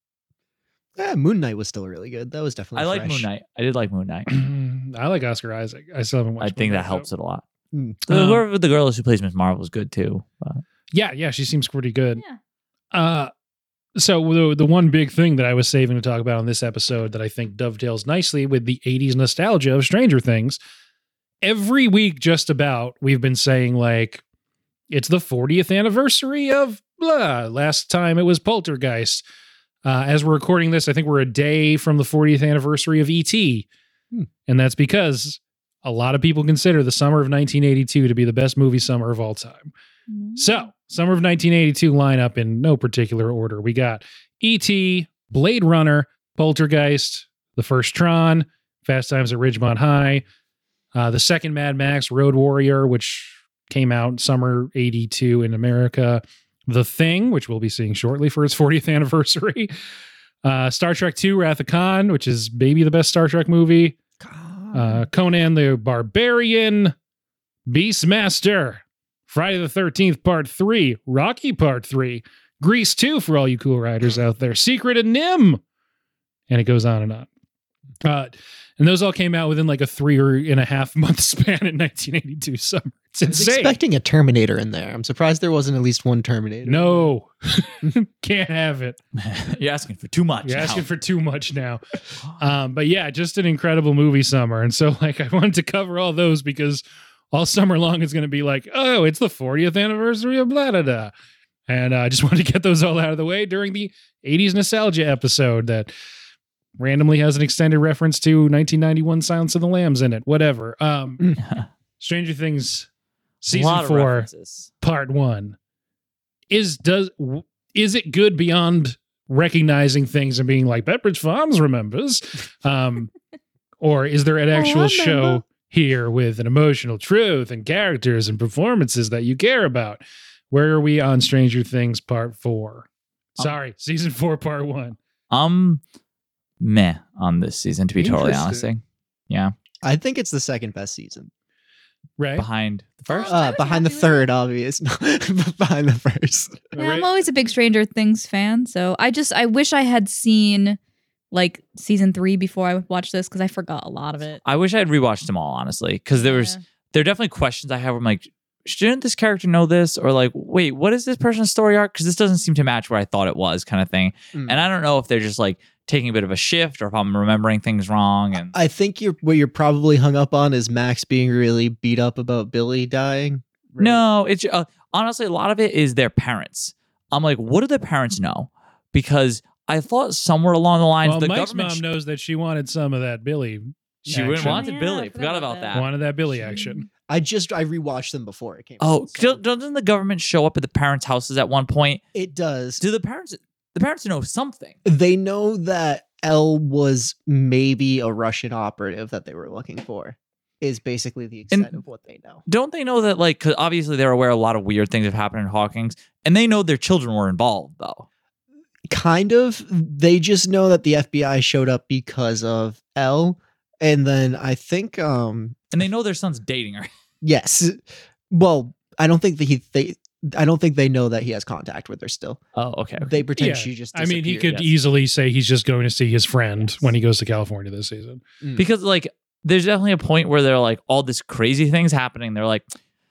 Yeah, Moon Knight was still really good. That was definitely. I like Moon Knight. I did like Moon Knight. I like Oscar Isaac. I still haven't watched. I Moon think that Knight, helps though. it a lot. Mm. The- Um, whoever the girl is who plays Miss Marvel is good too. but- Yeah, yeah, she seems pretty good. Yeah. Uh, so the the one big thing that I was saving to talk about on this episode that I think dovetails nicely with the '80s nostalgia of Stranger Things. Every week, just about, we've been saying like, it's the 40th anniversary of blah. Last time it was Poltergeist. Uh, as we're recording this, I think we're a day from the 40th anniversary of ET, Hmm. and that's because a lot of people consider the summer of 1982 to be the best movie summer of all time. Mm-hmm. So, summer of 1982 lineup in no particular order. We got E.T., Blade Runner, Poltergeist, The First Tron, Fast Times at Ridgemont High, uh, the second Mad Max, Road Warrior, which came out summer 82 in America, The Thing, which we'll be seeing shortly for its 40th anniversary, uh, Star Trek II, Wrath of Khan, which is maybe the best Star Trek movie, uh, Conan the Barbarian, Beastmaster, Friday the 13th, Part 3, Rocky Part 3, Grease 2 for all you cool riders out there, Secret of Nim. And it goes on and on. Uh, and those all came out within like a three or and a half month span in 1982 summer. It's I was insane. expecting a Terminator in there. I'm surprised there wasn't at least one Terminator. no, can't have it. You're asking for too much. You're now. asking for too much now. Um, but yeah, just an incredible movie summer. And so like I wanted to cover all those because all summer long it's gonna be like, oh, it's the 40th anniversary of blah da da. And uh, I just wanted to get those all out of the way during the 80s nostalgia episode that randomly has an extended reference to 1991 Silence of the Lambs in it. Whatever. Um, Stranger Things a season lot four Of references. part one is does w- is it good beyond recognizing things and being like Bedbridge Farms remembers, um, or is there an Oh, actual remember. show here with an emotional truth and characters and performances that you care about? Where are we on Stranger Things part four? Um, Sorry, season four, part one. I'm Um, meh on this season, to be totally honest. Interesting. Yeah, I think it's the second best season. Right? behind the first. I Uh, was behind the happy with third, obvious. behind the first. Yeah, Right? I'm always a big Stranger Things fan, so I just I wish I had seen like season three before I watched this because I forgot a lot of it. I wish I had rewatched them all honestly, because there was Yeah. there are definitely questions I have. Where I'm like, shouldn't this character know this? Or like, wait, what is this person's story arc? Because this doesn't seem to match what I thought it was, kind of thing. Hmm. Mm. And I don't know if they're just like taking a bit of a shift, or if I'm remembering things wrong. And I think you're what you're probably hung up on is Max being really beat up about Billy dying. right? No, it's uh, honestly a lot of it is their parents. I'm like, what do the parents know? Because I thought somewhere along the lines Well, the Mike's government mom knows that she wanted some of that Billy. she wouldn't action. want Yeah, to I Billy. Forgot about that. wanted that Billy action. I just I rewatched them before it came. Oh, out, so do- doesn't the government show up at the parents' houses at one point? it does. Do the parents the parents know something? They know that L was maybe a Russian operative that they were looking for. Is basically the And- extent of what they know. Don't they know that like because obviously they're aware a lot of weird things have happened in Hawkins, and they know their children were involved though. Kind of. They just know that the FBI showed up because of L, And then I think um and they know their son's dating her. yes. Well, I don't think that he they I don't think they know that he has contact with her still. Oh, okay. They pretend Yeah. she just I mean, he disappeared. could yes. easily say he's just going to see his friend Yes. when he goes to California this season. Because like there's definitely a point where they're like all this crazy things happening. They're like,